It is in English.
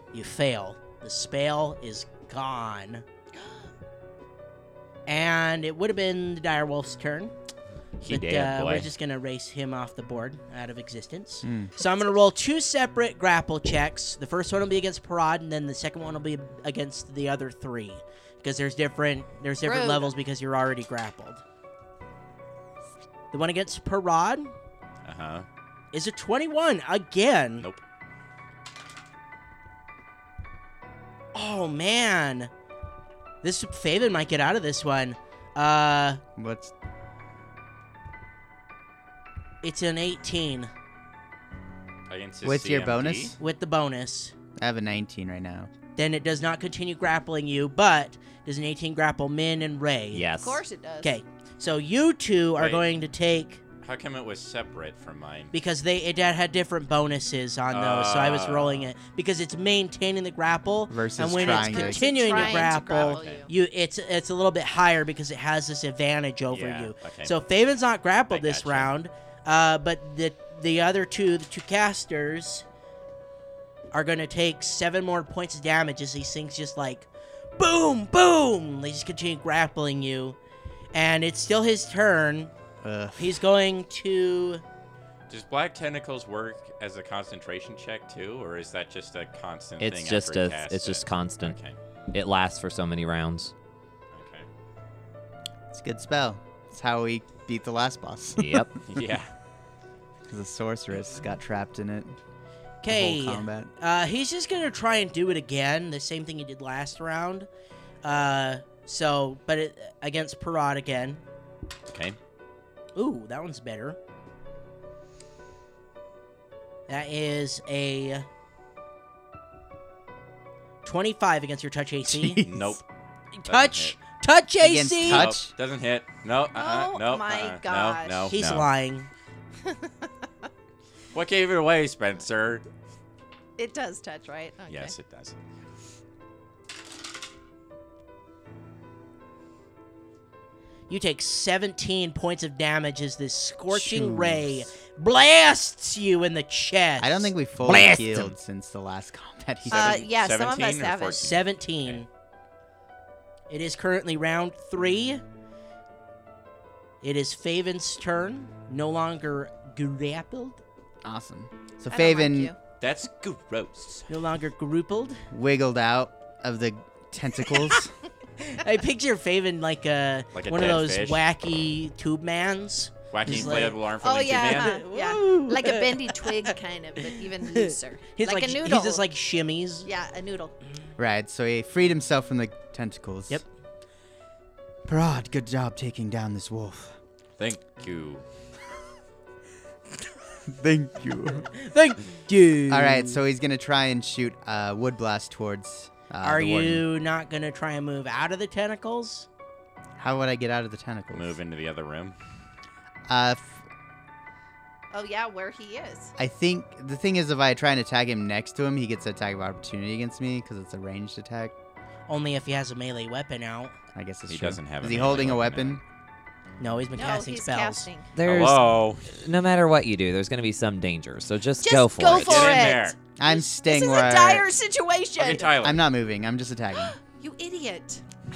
you fail. The spell is gone. And it would have been the direwolf's turn. He but, did, uh, boy. Hmm. We're just gonna erase him off the board, out of existence. Mm. So I'm gonna roll two separate grapple checks. The first one will be against Parad, and then the second one will be against the other three, because there's different there's different Rude. levels because you're already grappled. The one against Parad Uh huh. is a 21 again. Nope. Oh man, this Faven might get out of this one. Uh, What's it's an 18 Against his what's your CMD. bonus? with the bonus. I have a 19 right now. then it does not continue grappling you, but does an 18 grapple Min and Ray? Yes. Of course it does. Okay, so you two are Wait. going to take How come it was separate from mine? because they it had had different bonuses on those, so I was rolling it because it's maintaining the grapple Uh. Versus and when trying it's to- continuing Trying to to grapple, grapple you. you it's it's a little bit higher because it has this advantage over Yeah, you. okay. So Faven's not grappled I this gotcha. round, uh, but the the other two the two casters are gonna take seven more points of damage as these things just like boom boom they just continue grappling you, and it's still his turn. Ugh. He's going to. Does black tentacles work as a concentration check too, or is that just a constant It's thing? just after I a cast it's just it? constant. Okay. It lasts for so many rounds. Okay. It's a good spell. It's how we beat the last boss. Yep. Yeah. the sorceress got trapped in it. the whole Okay. combat. Uh, he's just gonna try and do it again, the same thing he did last round. Uh, so, but it against Parrot again. okay. Ooh, that one's better. That is a twenty-five against your touch AC. Nope. touch, touch Against AC. touch? Nope. Doesn't hit. No. Uh-uh. Oh Nope. my uh-uh. gosh. No. No. He's no. lying. What gave it away, Spencer? It does touch, right? Okay. Yes, it does. You take 17 points of damage as this scorching ray blasts you in the chest. I don't think we fully Blast healed him. since the last combat. He Uh, Seven- yeah, some of us 17 or haven't. 14? 17. It is currently round three. It is Faven's turn, no longer grappled, awesome. So I don't like Faven you. That's gross. no longer grappled. wiggled out of the tentacles. I picture Faven like a Like a one of dead those fish. wacky tube mans. Wacky He's like- inflatable arm from Oh Lincoln yeah, Man. uh, yeah, Woo. like a bendy twig kind of, but even looser. He's like, a sh- noodle. He's just like shimmies. yeah, a noodle. right, so he freed himself from the tentacles. Yep. Parad, good job taking down this wolf. Thank you. Thank you. Thank you. All right, so he's gonna try and shoot uh, wood blast towards. Uh, Are the warden. you not gonna try and move out of the tentacles? How would I get out of the tentacles? Move into the other room. Uh, f- Oh yeah, where he is. I think the thing is, if I try and attack him next to him, he gets an attack of opportunity against me because it's a ranged attack. Only if he has a melee weapon out. I guess it's He true. doesn't have a Is he melee holding a weapon weapon? No, he's been No, casting he's spells. casting. There's Hello. no matter what you do, there's going to be some danger. So just, Just go for go it. for Get in it. there. I'm This staying is where a I- dire situation. Fucking Tyler. I'm not moving. I'm just attacking. you idiot.